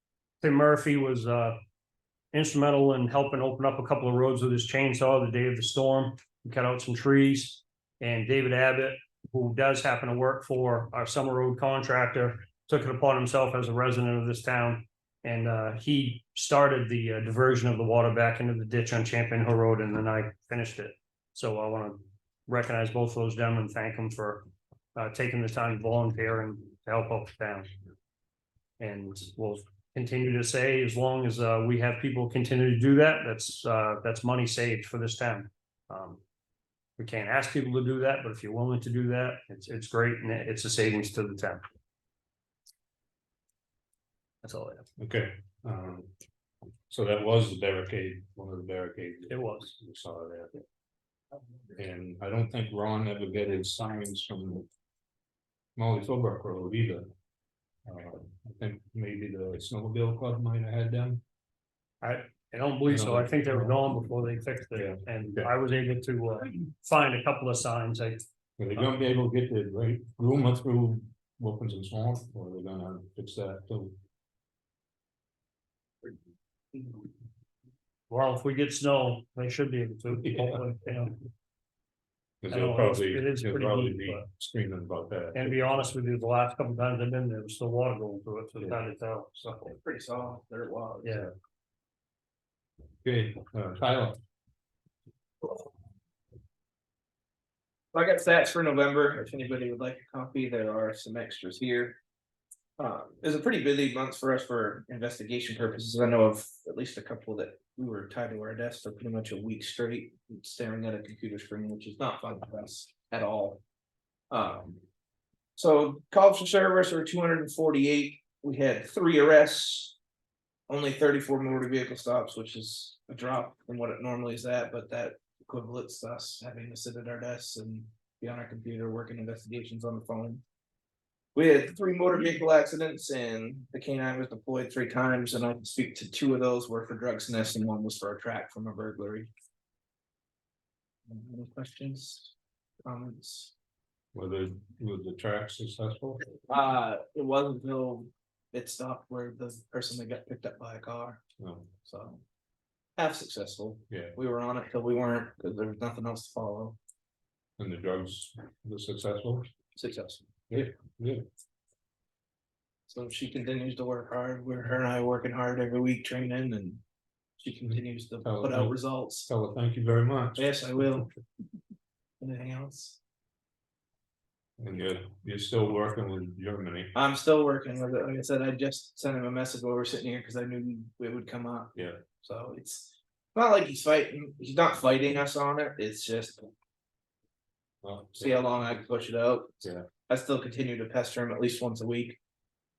Tim Murphy was uh, instrumental in helping open up a couple of roads with his chainsaw the day of the storm. We Cut out some trees, and David Abbott, who does happen to work for our summer road contractor, took it upon himself as a resident of this town and uh, he started the uh, diversion of the water back into the ditch on Champion Hill Road, and then I finished it. So I want to recognize both those gentlemen, and thank them for uh, taking the time to volunteer and to help out the town. And we'll continue to say, as long as uh, we have people continue to do that, that's, uh, that's money saved for this town. Um, We can't ask people to do that, but if you're willing to do that, it's, it's great, and it's a savings to the town. That's all I have. Okay, um, so that was the barricade, one of the barricades. It was. We saw there. And I don't think Ron ever got his signs from Molly Philbrook Road either. Uh, I think maybe the snowmobile club might have had them. I don't believe so. I think they were gone before they fixed it, and I was able to uh find a couple of signs. I, Are they gonna be able to get the right room up through Wilkinson Swamp, or are they gonna fix that too? well, if we get snow, they should be able to. hopefully, you know. Cause I know, they'll it's- probably, it is they'll pretty probably deep, be but- screaming about that. And to be honest with you, the last couple times I've been there, there's still water going through it, so it's hard to tell, so. Pretty soft, they're wild. Yeah. Okay, uh, Tyler. So I got stats for November, if anybody would like a copy, there are some extras here. Uh, it was a pretty busy month for us for investigation purposes, I know of at least a couple that we were tied to our desks for pretty much a week straight. Staring at a computer screen, which is not fun for us at all. Um. So calls for service are two hundred and forty-eight, we had three arrests. Only thirty-four motor vehicle stops, which is a drop from what it normally is at, but that equivalents to us having to sit at our desks and be on our computer working investigations on the phone. We had three motor vehicle accidents and the K nine was deployed three times and I can speak to two of those were for drug sniffs and one was for a track from a burglary. Any questions, comments? Whether, was the track successful? Uh, it wasn't until it stopped where the person that got picked up by a car, No, so. Half successful. yeah, We were on it till we weren't, because there was nothing else to follow. and the drugs, the successful, Successful. yeah, So she continues to work hard, we're her and I working hard every week training and she continues to Oh, put out okay. results. Stella, thank you very much. Yes, I will. Anything else? And you're, you're still working with Germany, I'm still working with it. Like I said, I just sent him a message while we we're sitting here because I knew it would come up. Yeah. So it's not like he's fighting, he's not fighting us on it. It's just well, see how long I can push it out. Yeah. I still continue to pester him at least once a week.